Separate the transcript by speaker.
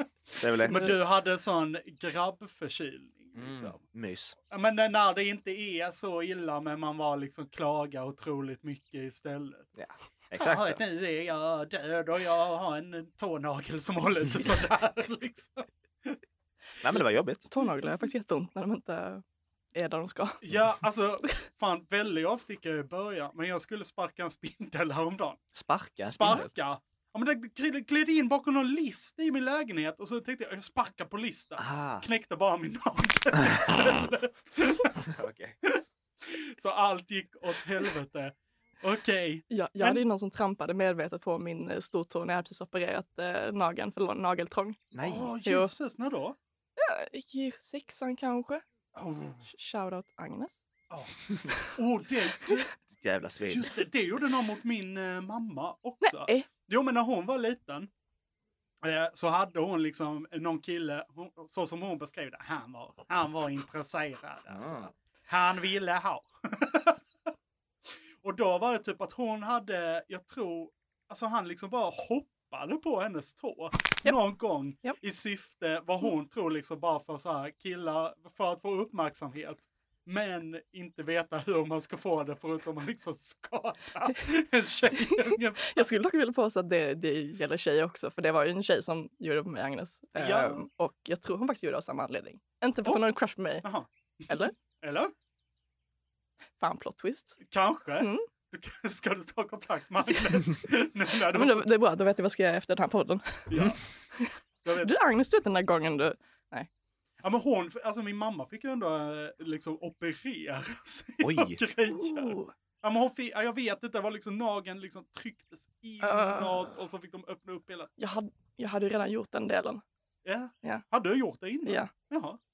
Speaker 1: det är väl det.
Speaker 2: Men du hade sån grabbförkylning.
Speaker 1: Mm.
Speaker 2: Liksom.
Speaker 1: Mys.
Speaker 2: Ja, Men när- när det inte är så illa men man var liksom klagar otroligt mycket istället.
Speaker 1: Ja,
Speaker 3: Ah,
Speaker 1: exakt
Speaker 2: Ja,
Speaker 1: så.
Speaker 2: nu är jag död och jag har en tånagel som håller lite sådär. Liksom.
Speaker 1: Nej, men det var jobbigt.
Speaker 3: Tånaglar är faktiskt jätteont när de inte är där de ska.
Speaker 2: Ja, alltså fan väldigt avstickare i början. Men jag skulle sparka en spindel häromdagen.
Speaker 1: Sparka. en spindel.
Speaker 2: Sparka? Ja, men den glid- gled in bakom någon list i min lägenhet och så tänkte jag, jag sparkar på listen.
Speaker 1: Ah,
Speaker 2: Knäckte bara min nagel istället.
Speaker 1: Ah, okej.
Speaker 2: Så allt gick åt helvete. Okej.
Speaker 3: Jag, jag
Speaker 2: Men-
Speaker 3: hade ju någon som trampade medvetet på min eh, stortå när jag hade precis opererat eh, nageln för lång- nageltrång.
Speaker 1: Nej.
Speaker 2: Åh,
Speaker 3: Jo.
Speaker 2: Jesus, när då?
Speaker 3: Jag gick Eh, i sexan kanske.
Speaker 1: Oh.
Speaker 2: Åh,
Speaker 3: Shoutout Agnes.
Speaker 2: åh, det, det,
Speaker 1: Ditt jävla svin.
Speaker 2: just det, det gjorde någon mot min eh, mamma också.
Speaker 3: Nej.
Speaker 2: Jo, men när hon var liten eh, så hade hon liksom någon kille, hon, så som hon beskrev det, han var, han var intresserad. Alltså.
Speaker 1: Ah.
Speaker 2: Han ville ha. och då var det typ att hon hade, jag tror, alltså han liksom bara hoppade på hennes tå någon gång
Speaker 3: Japp. Mm.
Speaker 2: i syfte, vad hon tror liksom bara för så här killar, för att få uppmärksamhet. Men inte veta hur man ska få det förutom att liksom skada en tjej ungefär.
Speaker 3: Jag skulle dock vilja påstå att det, det gäller tjejer också, för det var ju en tjej som gjorde det på mig, Agnes. Ehm,
Speaker 2: Ja.
Speaker 3: och jag tror hon faktiskt gjorde det av samma anledning. Inte för att hon
Speaker 2: Oh.
Speaker 3: hade en crush på mig,
Speaker 2: Jaha.
Speaker 3: eller?
Speaker 2: Eller?
Speaker 3: Fan, plot twist.
Speaker 2: Kanske.
Speaker 3: Mm.
Speaker 2: Du kan- Ska du ta kontakt med Agnes? nu när
Speaker 3: Ja,
Speaker 2: du,
Speaker 3: Men det, det är bra, då vet jag vad jag ska göra efter den här podden.
Speaker 2: ja. Jag vet.
Speaker 3: Du Agnes, du vet den där gången du...
Speaker 2: Ja, men hon, alltså min mamma fick ju ändå eh, liksom operera sig
Speaker 1: Oj.
Speaker 2: och grejer.
Speaker 3: Oh,
Speaker 2: Ja, men hon fick, ja, jag vet inte, det var liksom nageln liksom trycktes inåt
Speaker 1: Ah.
Speaker 2: och så fick de öppna upp hela...
Speaker 3: jag, hade, jag hade ju redan gjort den delen.
Speaker 2: Ja.
Speaker 3: Ja.
Speaker 2: Hade du gjort det innan?
Speaker 3: Ja,
Speaker 2: Jaha.